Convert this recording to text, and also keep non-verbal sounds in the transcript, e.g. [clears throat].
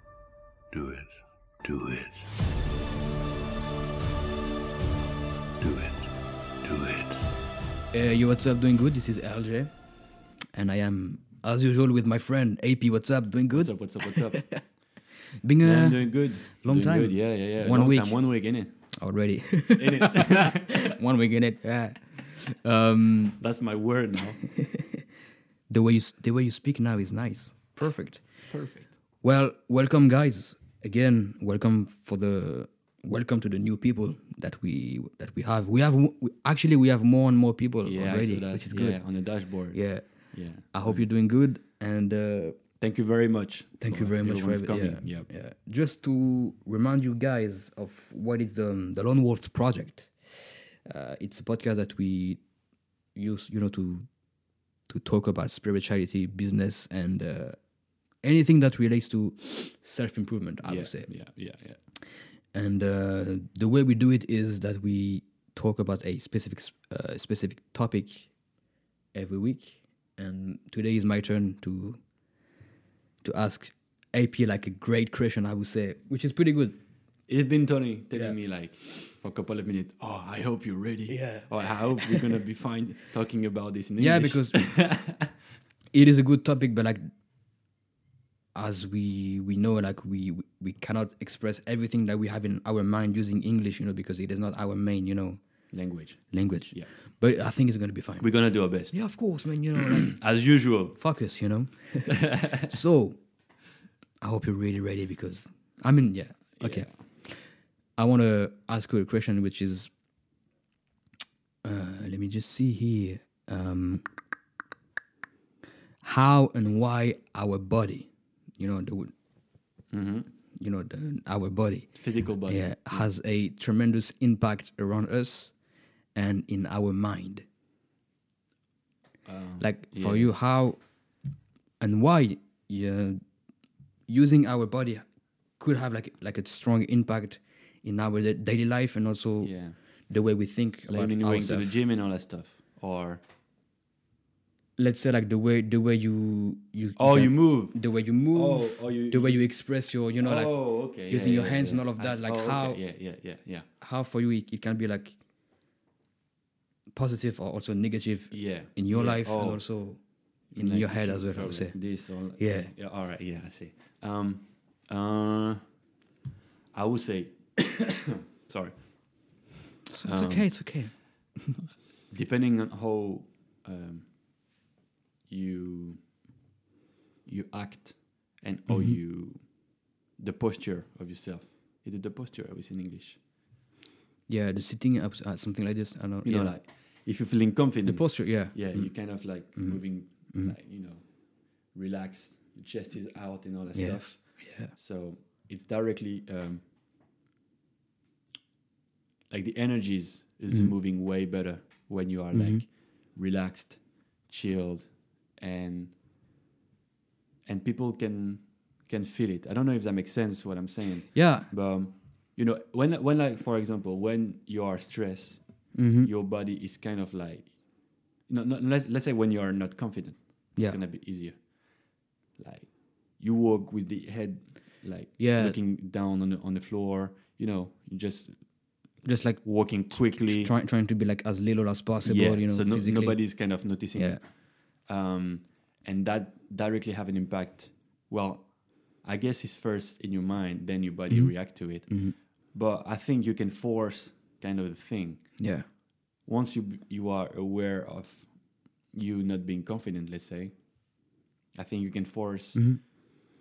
Do it. Do it. Do it. Do it. Uh, yo, what's up? Doing good? This is RJ. And I am, as usual, with my friend AP. What's up? Doing good? What's up? What's up? [laughs] What's up? Being yeah, I'm uh, doing good. long Doing time. Good. Yeah, yeah, yeah. One long week. Time. One week, innit? already Innit? [laughs] one week in it. Yeah. Um, That's my word now. the way you s- the way you speak now is nice. [laughs] Perfect. Perfect. Well, welcome, guys. Again, welcome for the welcome to the new people that we that we have. We have w- we- actually we have more and more people Yeah, already, so that, which is yeah, good. on the dashboard. Yeah. yeah. I hope you're doing good and. Uh, Thank you very much. Thank for you very much for everyone's everything. coming. Yeah, Yep. yeah. Just to remind you guys of what is the, um, the Lone Wolf Project. Uh, it's a podcast that we use, you know, to to talk about spirituality, business, and uh, anything that relates to self improvement. I yeah, would say. Yeah, yeah, yeah. And uh, the way we do it is that we talk about a specific s- uh, specific topic every week. And today is my turn to to ask AP like a great question, I would say, which is pretty good. It's been Tony telling Yeah. me like for a couple of minutes. Oh, I hope you're ready. Yeah. Or I hope we're gonna be fine talking about this in English. [laughs] Yeah, because [laughs] it is a good topic, but like as we we know, like we we cannot express everything that we have in our mind using English, you know, because it is not our main, you know, language. language. Yeah. But I think it's gonna be fine. We're gonna do our best yeah, of course, man. You know, like, [clears throat] as usual. focus, you know. so, I hope you're really ready because I mean, yeah, okay. Yeah. I want to ask you a question, which is, uh, let me just see here, um, how and why our body, you know, the, you know, the, our body, Physical body. yeah, has a tremendous impact around us and in our mind. Um, like for you, how and why yeah, using our body could have like like a strong impact in our da- daily life and also Yeah. the way we think Like about when you're going to the ourselves. gym and all that stuff, or Let's say like the way the way you you oh, can- you move. the way you move, Oh, oh, you- the way you express your you know like oh, okay. yeah, using yeah, your yeah, hands yeah. and all of that, As- like oh, okay, how- Yeah, yeah, yeah, yeah, how for you it, it can be like positive or also negative yeah. in your yeah. life and Oh, also in like your head this, as well. I would sorry, say. This or Yeah. yeah. All right. Yeah, I see. Um, uh, I would say, [coughs] sorry. So it's okay. It's okay. depending on how um, you you act and how Mm-hmm. you the posture of yourself is it the posture I was in English Yeah, the sitting up, uh, something like this. I don't know. you yeah. know like if you're feeling confident the posture. Yeah. yeah you kind of like moving like, you know relaxed your chest is out and all that Yeah. stuff Yeah. so it's directly um, like the energies is moving way better when you are like relaxed chilled and and people can can feel it i don't know if that makes sense what i'm saying Yeah. but um, you know when when like for example when you are stressed mm-hmm. Mm. your body is kind of like no, no let's, let's say when you are not confident it's Yeah. gonna be easier like you walk with the head like Yeah. looking down on the, on the floor you know you just Just like walking quickly trying trying to be like as little as possible. yeah You know, so no, physically. nobody's kind of noticing Yeah. um, and that directly have an impact. Well, I guess it's first in your mind, then your body Mm-hmm. react to it. But I think you can force kind of the thing Yeah. once you b- you are aware of you not being confident. Let's say, I think you can force Mm-hmm.